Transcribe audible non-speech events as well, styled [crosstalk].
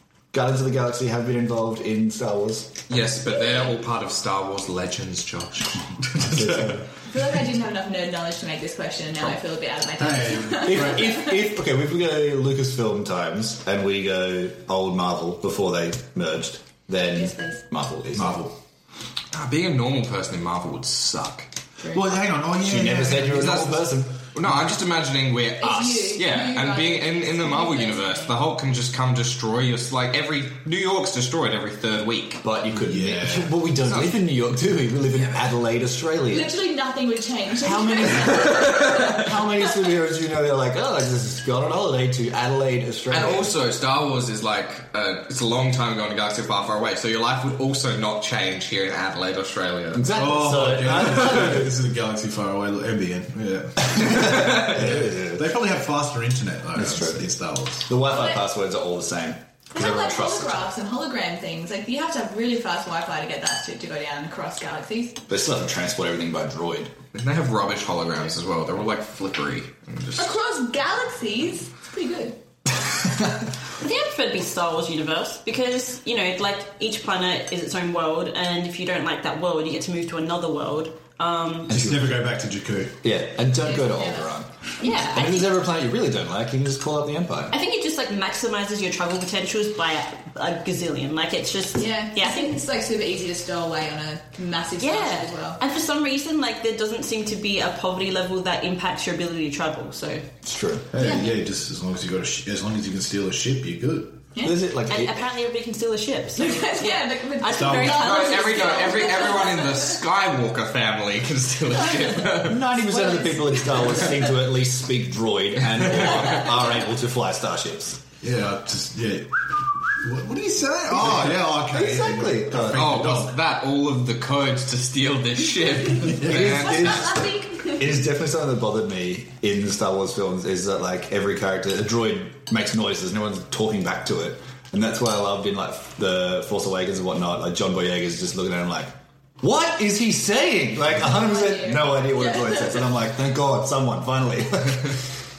Guardians of the Galaxy have been involved in Star Wars. Yes, but they're all part of Star Wars Legends, Josh. I feel like I didn't have enough nerd knowledge to make this question, and now I feel a bit out of my depth. Hey, If, if, if, okay, if we go Lucasfilm times and we go old Marvel before they merged, then Yes, please. Marvel is Marvel. Ah, being a normal person in Marvel would suck. Well, hang on. Oh, yeah. You never yeah. said you were a normal person. No, I'm just imagining we're us. you. yeah, You and guys. being in, in the Marvel universe, the Hulk can just come destroy us. Like every New York's destroyed every third week. But you couldn't. Yeah. Well, we don't live in New York, do we? We live in Adelaide, Australia. Literally nothing would change. How [laughs] many? how many superheroes do you know? They're like, oh, I just got on holiday to Adelaide, Australia. And also, Star Wars is like uh, it's a long time ago in a galaxy far, far away. So your life would also not change here in Adelaide, Australia. exactly. [laughs] Oh, so, uh, yeah. [laughs] this is a galaxy far away. look, NBN. [laughs] Yeah. Yeah. They probably have faster internet, though. That's true. In Star Wars. the Wi-Fi passwords are all the same They because have everyone like trusts it. holographs and hologram things. Like you have to have really fast Wi-Fi to get that to, to go down across galaxies. They still have to transport everything by droid. And they have rubbish holograms as well. They're all like flippery. And just, Across galaxies, it's pretty good. I think I prefer to be Star Wars universe because you know, like each planet is its own world, and if you don't like that world, you get to move to another world. Just never go back to Jakku. Yeah, and don't go to Yeah. Alderaan. Yeah, And I if there's think, ever a planet you really don't like, you can just call up the Empire. I think it just like maximizes your travel potentials by a, a gazillion. Like it's just Yeah, yeah. I think it's like super easy to stow away on a massive yeah, starship as well. and for some reason, like there doesn't seem to be a poverty level that impacts your ability to travel. So It's true. Hey, Yeah. yeah. just as long as you got a sh- as long as you can steal a ship, you're good. Yeah. Is it like and eight- apparently everybody can steal a [laughs] ship. [laughs] So yeah, the, the, [laughs] I'd be Star very Wars. no, every, no, every everyone in the Skywalker family can steal a ship. Ninety percent of the people in Star Wars seem to at least speak droid and or are able to fly starships. Yeah, I just yeah. What, what do you say? Oh, yeah, okay. Exactly. Yeah, yeah. oh, was that all of the codes to steal this ship? Man. It is, nothing. it is definitely something that bothered me in the Star Wars films is that like every character, the droid makes noises, no one's talking back to it, and that's why I loved in like the Force Awakens and whatnot. Like John Boyega's just looking at him like. What is he saying? Like 100% no idea what a droid says. And I'm like, thank God, someone, finally. [laughs]